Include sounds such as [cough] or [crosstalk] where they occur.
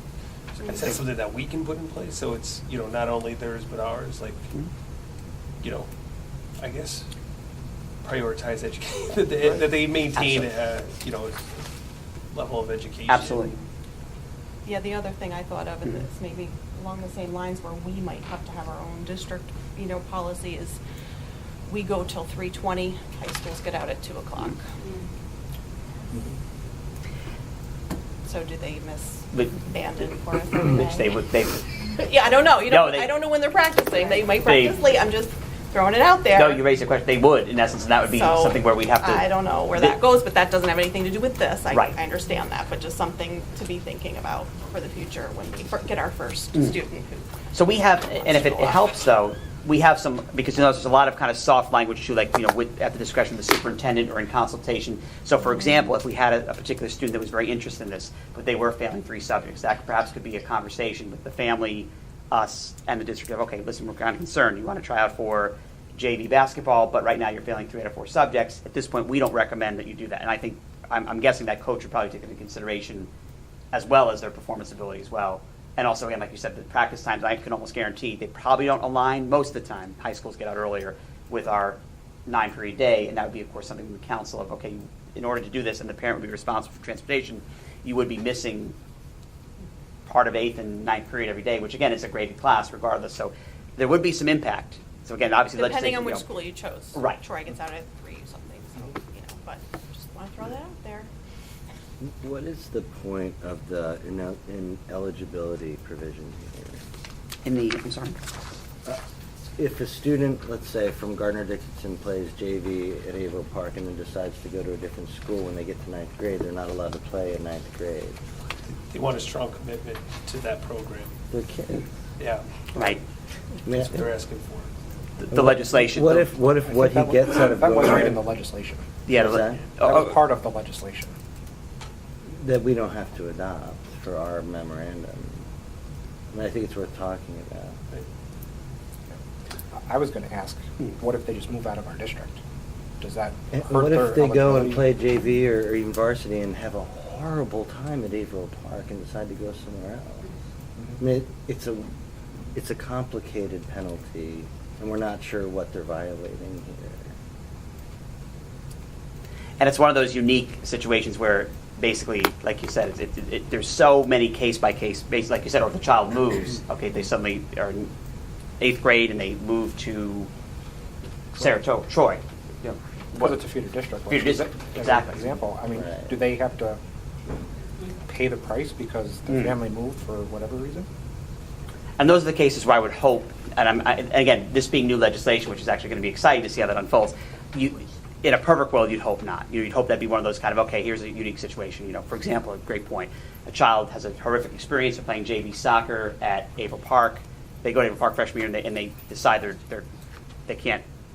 Is that something that we can put in place, so it's, you know, not only theirs but ours, like, you know, I guess prioritize education, [laughs] that they, that they maintain, uh, you know, level of education. Absolutely. Yeah, the other thing I thought of, and Mhm. it's maybe along the same lines where we might have to have our own district, you know, policy is we go till three twenty, high schools get out at two o'clock. Mm-hmm. So do they miss But- [coughs] banded for a third Which [laughs] they day? would, they, Yeah, I don't know, you No, know, they- I don't know when they're practicing, they might They- practice late, I'm just throwing it out there. no, you raise a question, they would, in essence, and that would be So, something where we'd have to. I don't know where They- that goes, but that doesn't have anything to do with this. I, Right. I understand that, but just something to be thinking about for the future when we fir- get our first Mm. student who So we have, and if it it helps though, we have some, because you know, there's a lot of kind of soft language too, like, you know, with, at the discretion of the superintendent or in consultation. So for example, if we had a, a particular student that was very interested in this, but they were failing three subjects, that perhaps could be a conversation with the family, us, and the district of, okay, listen, we're kind of concerned, you want to try out for JV basketball, but right now you're failing three out of four subjects. At this point, we don't recommend that you do that. And I think, I'm, I'm guessing that coach would probably take into consideration as well as their performance ability as well. And also, again, like you said, the practice times, I can almost guarantee they probably don't align most of the time. High schools get out earlier with our nine period day, and that would be, of course, something we would counsel of, okay, in order to do this, and the parent would be responsible for transportation, you would be missing part of eighth and ninth period every day, which again is a graded class regardless. So there would be some impact. So again, obviously, depending on legislation, which you know, school you chose. Right. Troy gets out at three or something, so, you know, but just want to throw that out there. What is the point of the inel- ineligibility provision here? In the, I'm sorry. If a student, let's say, from Gardner Dickinson plays JV at Avo Park and then decides to go to a different school when they get to ninth grade, they're not allowed to play in ninth grade. They want a strong commitment to that program, They're kids. yeah, Right. I mean, that's what they're asking for. The, the legislation. What if, what if what he That wa- gets out of That was going- right in the legislation. Yeah. the- What's that? oh, That was oh, part of the legislation. That we don't have to adopt for our memorandum. And I think it's worth talking about. I was gonna ask, what if they just move out of our district? Does that Hmm. And hurt their What if they go and play eligibility? JV or or even varsity and have a horrible time at Averill Park and decide to go somewhere else? I Mm-hmm. mean, it- it's a, it's a complicated penalty, and we're not sure what they're violating here. And it's one of those unique situations where basically, like you said, it, it, it, there's so many case by case, based, like you said, or if the child moves, okay, they suddenly are in eighth grade and they move to Saratoga, Troy. you know, Because it's a feeder district. like, Feeder as a- district, as an exactly. Example, I mean, Right. do they have to pay the price because the Hmm. Mm. family moved for whatever reason? And those are the cases where I would hope, and I'm, I, and again, this being new legislation, which is actually going to be exciting to see how that unfolds, you, in a perfect world, you'd hope not. You know, You'd hope that'd be one of those kind of, okay, here's a unique situation, you know, for example, a great point. A child has a horrific experience of playing JV soccer at Ava Park. They go to Ava Park freshman year and they, and they decide they're, they're, they can't